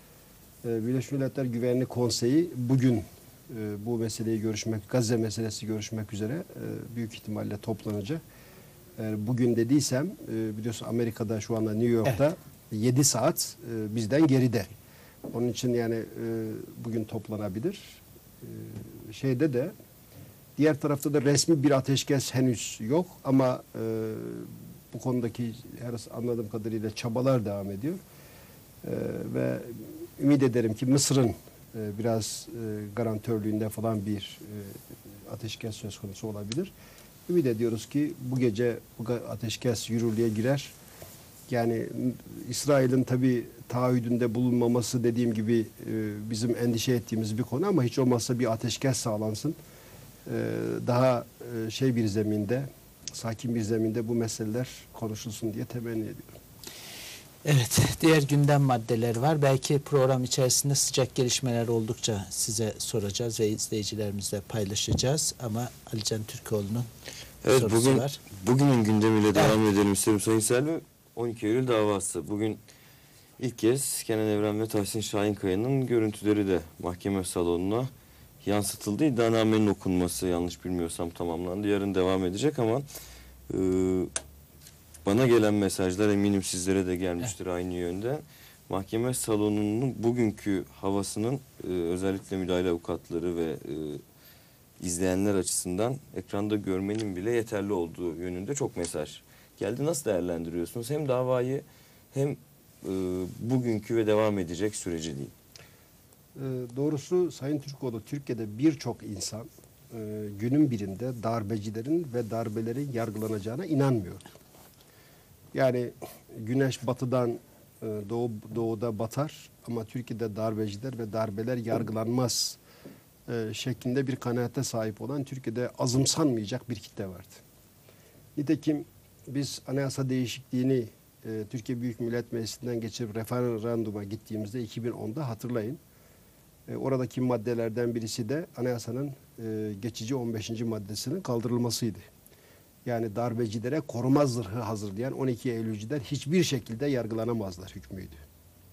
E, Birleşmiş Milletler Güvenlik Konseyi bugün e, bu meseleyi görüşmek, Gazze meselesi görüşmek üzere e, büyük ihtimalle toplanacak. Eğer bugün dediysem e, biliyorsun Amerika'da şu anda New York'ta 7 saat e, bizden geride. Onun için yani e, bugün toplanabilir. E, şeyde de Diğer tarafta da resmi bir ateşkes henüz yok ama e, bu konudaki her anladığım kadarıyla çabalar devam ediyor. E, ve ümit ederim ki Mısır'ın e, biraz e, garantörlüğünde falan bir e, ateşkes söz konusu olabilir. Ümit ediyoruz ki bu gece bu ateşkes yürürlüğe girer. Yani İsrail'in tabi taahhüdünde bulunmaması dediğim gibi e, bizim endişe ettiğimiz bir konu ama hiç olmazsa bir ateşkes sağlansın. E, daha e, şey bir zeminde, sakin bir zeminde bu meseleler konuşulsun diye temenni ediyorum. Evet, diğer gündem maddeler var. Belki program içerisinde sıcak gelişmeler oldukça size soracağız ve izleyicilerimizle paylaşacağız. Ama Alican Türkoğlu'nun Evet sorusu bugün var. bugünün gündemiyle devam edelim isterim Sayın Selvi. 12 Eylül davası. Bugün ilk kez Kenan Evren ve Tahsin Şahinkaya'nın görüntüleri de mahkeme salonuna yansıtıldı. İddianamenin okunması yanlış bilmiyorsam tamamlandı. Yarın devam edecek ama e, bana gelen mesajlar eminim sizlere de gelmiştir aynı yönde. Mahkeme salonunun bugünkü havasının e, özellikle müdahale avukatları ve e, izleyenler açısından ekranda görmenin bile yeterli olduğu yönünde çok mesaj geldi. Nasıl değerlendiriyorsunuz? Hem davayı hem e, bugünkü ve devam edecek süreci değil. Ee, doğrusu Sayın Türkoğlu Türkiye'de birçok insan e, günün birinde darbecilerin ve darbelerin yargılanacağına inanmıyordu. Yani güneş batıdan e, doğu, doğuda batar ama Türkiye'de darbeciler ve darbeler yargılanmaz e, şeklinde bir kanaate sahip olan Türkiye'de azımsanmayacak bir kitle vardı. Nitekim biz anayasa değişikliğini Türkiye Büyük Millet Meclisi'nden geçirip referanduma gittiğimizde 2010'da hatırlayın. E, oradaki maddelerden birisi de anayasanın e, geçici 15. maddesinin kaldırılmasıydı. Yani darbecilere koruma zırhı hazırlayan 12 Eylülcüler hiçbir şekilde yargılanamazlar hükmüydü.